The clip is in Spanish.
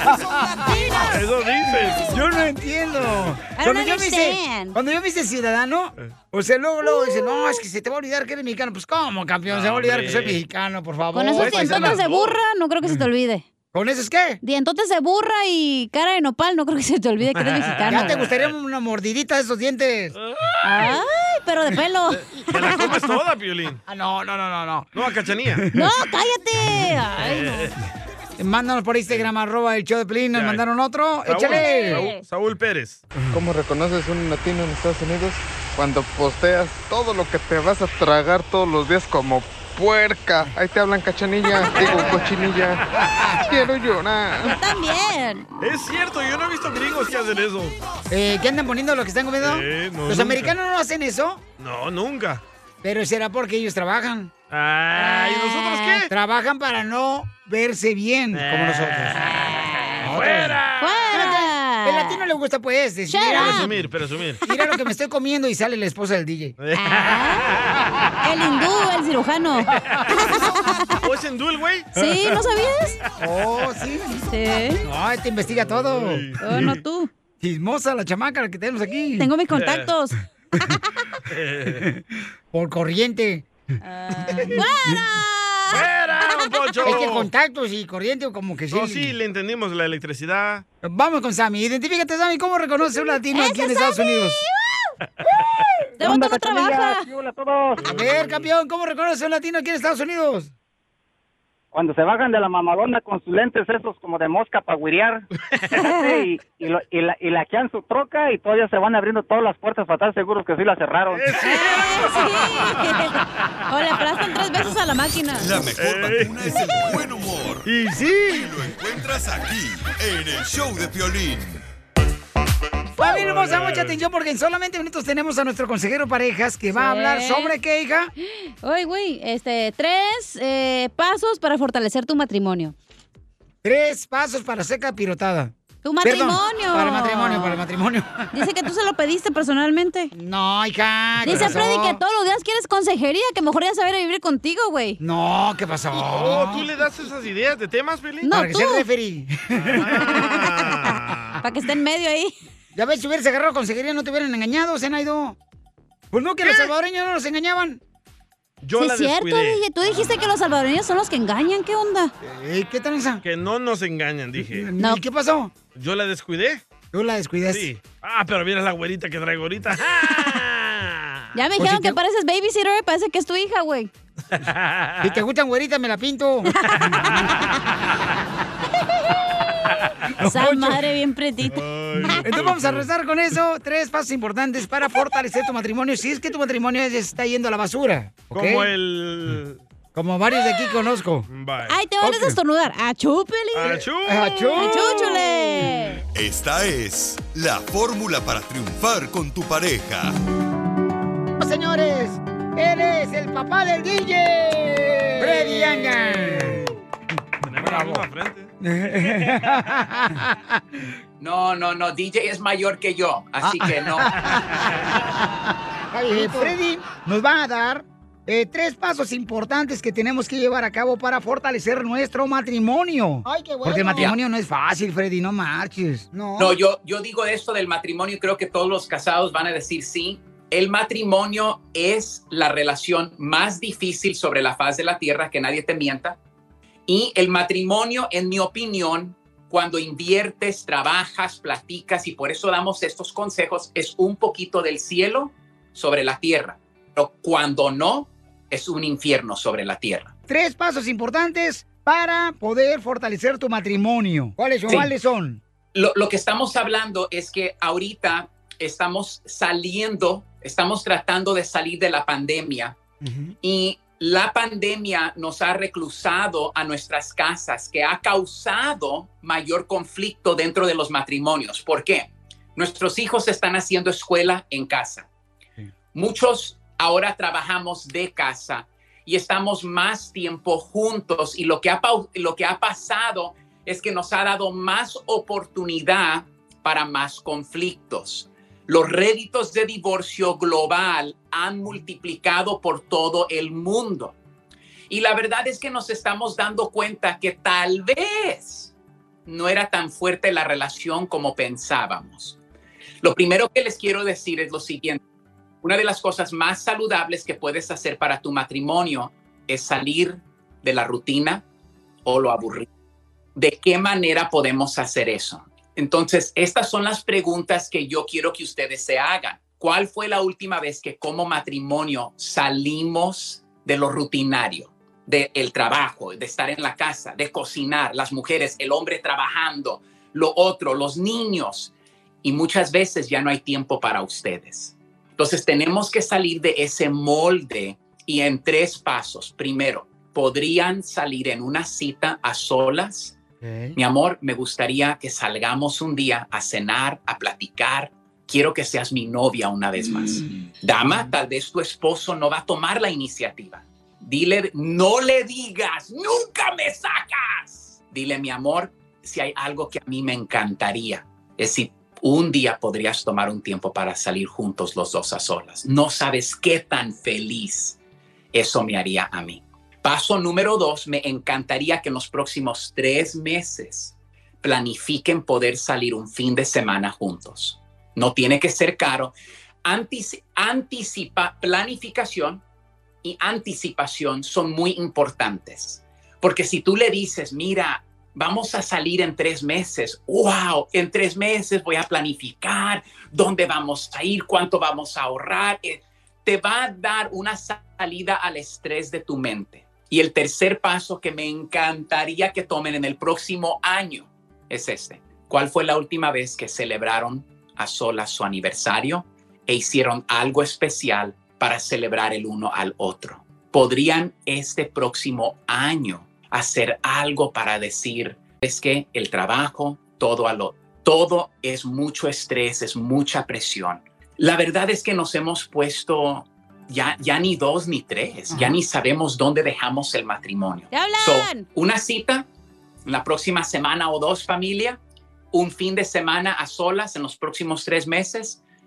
Eso dices. Yo no entiendo. I don't Cuando yo, me hice, understand. cuando yo me hice ciudadano, o sea, luego, luego dicen, no, es que se te va a olvidar que eres mexicano. Pues, ¿cómo, campeón? Se va a olvidar que soy Hombre. mexicano, por favor. Pues, Con esos Paisana. dientotes de burra, no creo que se te olvide. Mm. ¿Con esos qué? Dientotes de burra y cara de nopal, no creo que se te olvide que eres mexicano. Ah, Ya te gustaría una mordidita de esos dientes. Ay, pero de pelo. Te la comes toda, Piolín. Ah, no, no, no, no, no. No, a cachanía. No, cállate. Ay, Mándanos por Instagram, arroba el show de Pelín. Nos Ya. mandaron otro. Saúl, Échale. Saúl, Saúl Pérez. ¿Cómo reconoces un latino en Estados Unidos? Cuando posteas todo lo que te vas a tragar todos los días como puerca. Ahí te hablan cachanilla, digo cochinilla. Quiero llorar. También. Es cierto, yo no he visto gringos que hacen eso. Eh, ¿Qué andan poniendo lo que están comiendo? Eh, no, Los nunca. americanos no hacen eso, No, nunca. pero será porque ellos trabajan. Ay, ¿y nosotros qué? Trabajan para no verse bien, como nosotros. Ah, ¡Fuera! ¡Fuera! El latino le gusta, pues, decir, Pero mira, Presumir, presumir. mira lo que me estoy comiendo y sale la esposa del DJ. Ah, El hindú, el cirujano. ¿O es hindú el güey? Sí, ¿no sabías? Oh, sí. Sí. Ay, te investiga todo. Oh, no tú. Chismosa la chamaca la que tenemos aquí. Tengo mis contactos. Por corriente. ¡Fuera! ¡Fuera, Poncho! Es que contactos y corriente como que sí. No, sí, le entendimos la electricidad. Vamos con Sammy. Identifícate, Sammy, ¿cómo reconoce un latino aquí en Estados Unidos? ¡Te no trabaja! Hola a todos. A ver, campeón, ¿cómo reconoce un latino aquí en Estados Unidos? Cuando se bajan de la mamalona con sus lentes esos como de mosca para guirear y, y, lo- y la, y laquean su troca y todavía se van abriendo todas las puertas para estar seguros que sí la cerraron. Eh, O le aplastan tres veces a la máquina. La mejor vacuna es el buen humor. Y sí. lo encuentras aquí, en el show de Piolín. Familia hermosa, mucha atención porque en solamente minutos tenemos a nuestro consejero parejas que va a Sí. hablar sobre qué, hija. Oye, güey, este, tres eh, pasos para fortalecer tu matrimonio. Tres pasos para hacer capirotada. ¡Tu Perdón, matrimonio! para el matrimonio, para el matrimonio. Dice que tú se lo pediste personalmente. No, hija. ¿qué Dice pasó? Freddy que todos los días quieres consejería, que mejor ya saber vivir contigo, güey. No, ¿qué pasó? Oh, ¿tú le das esas ideas de temas, Piolín? No, para que tú. sea el referee. Ah. Para que esté en medio ahí. Ya ves, si hubieras agarrado consejería, no te hubieran engañado, Zenaido. Pues no, que los salvadoreños no los engañaban. Ah. Yo Sí, la es cierto, descuidé. dije. Tú dijiste que los salvadoreños son los que engañan, ¿qué onda? ¿Qué tranza? Que no nos engañan, dije. No. qué pasó? ¿Yo la descuidé? ¿Tú la descuidaste? Ah, Sí. Ah, pero mira la güerita que traigo ahorita. Ya me dijeron que pareces babysitter, eh, parece que es tu hija, güey. Si te gustan güeritas, me la pinto. Esa madre bien pretita. Entonces vamos a rezar con eso. Tres pasos importantes para fortalecer tu matrimonio. Si es que tu matrimonio ya se está yendo a la basura. ¿ok? Como el... Como varios de aquí conozco. Bye. Ay, te van Ok. a estornudar. Ah, ¡Achúpele! ¡Achú! ¡Achú! ¡Achúchule! Esta es la fórmula para triunfar con tu pareja. Señores, él es el papá del DJ. Freddy Anga. Tenemos la misma frente. No, no, no, DJ es mayor que yo, así Ah. que no. Ay, eh, Freddy nos va a dar eh, tres pasos importantes que tenemos que llevar a cabo para fortalecer nuestro matrimonio. Ay, qué bueno. Porque el matrimonio no es fácil, Freddy, no marches. No, yo, yo digo esto del matrimonio y creo que todos los casados van a decir sí. El matrimonio es la relación más difícil sobre la faz de la tierra, que nadie te mienta. Y el matrimonio, en mi opinión, cuando inviertes, trabajas, platicas, y por eso damos estos consejos, es un poquito del cielo sobre la tierra. Pero cuando no, es un infierno sobre la tierra. Tres pasos importantes para poder fortalecer tu matrimonio. ¿Cuáles son? Sí. ¿Cuáles son? Lo, lo que estamos hablando es que ahorita estamos saliendo, estamos tratando de salir de la pandemia y la pandemia nos ha reclusado a nuestras casas, que ha causado mayor conflicto dentro de los matrimonios. ¿Por qué? Nuestros hijos están haciendo escuela en casa. Muchos ahora trabajamos de casa y estamos más tiempo juntos y lo que ha, pau- lo que ha pasado es que nos ha dado más oportunidad para más conflictos. Los réditos de divorcio global han multiplicado por todo el mundo. Y la verdad es que nos estamos dando cuenta que tal vez no era tan fuerte la relación como pensábamos. Lo primero que les quiero decir es lo siguiente. Una de las cosas más saludables que puedes hacer para tu matrimonio es salir de la rutina o lo aburrido. ¿De qué manera podemos hacer eso? Entonces, estas son las preguntas que yo quiero que ustedes se hagan. ¿Cuál fue la última vez que como matrimonio salimos de lo rutinario, del trabajo, de estar en la casa, de cocinar, las mujeres, el hombre trabajando, lo otro, los niños? Y muchas veces ya no hay tiempo para ustedes. Entonces tenemos que salir de ese molde y en tres pasos. Primero, podrían salir en una cita a solas. Mi amor, me gustaría que salgamos un día a cenar, a platicar. Quiero que seas mi novia una vez más. Dama, tal vez tu esposo no va a tomar la iniciativa. Dile, no le digas, nunca me sacas. Dile, mi amor, si hay algo que a mí me encantaría, es si un día podrías tomar un tiempo para salir juntos los dos a solas. No sabes qué tan feliz eso me haría a mí. Paso número dos, me encantaría que en los próximos tres meses planifiquen poder salir un fin de semana juntos. No tiene que ser caro. Antici- anticipa planificación y anticipación son muy importantes. Porque si tú le dices, mira, vamos a salir en tres meses, wow, en tres meses voy a planificar dónde vamos a ir, cuánto vamos a ahorrar, eh, te va a dar una salida al estrés de tu mente. Y el tercer paso que me encantaría que tomen en el próximo año es este. ¿Cuál fue la última vez que celebraron a solas su aniversario e hicieron algo especial para celebrar el uno al otro? ¿Podrían este próximo año hacer algo para decir, es que el trabajo, todo a lo, todo es mucho estrés, es mucha presión? La verdad es que nos hemos puesto ya, ya ni dos ni tres, ya ni sabemos dónde dejamos el matrimonio. ¡Te hablan! So, una cita la próxima semana o dos, familia, un fin de semana a solas en los próximos tres meses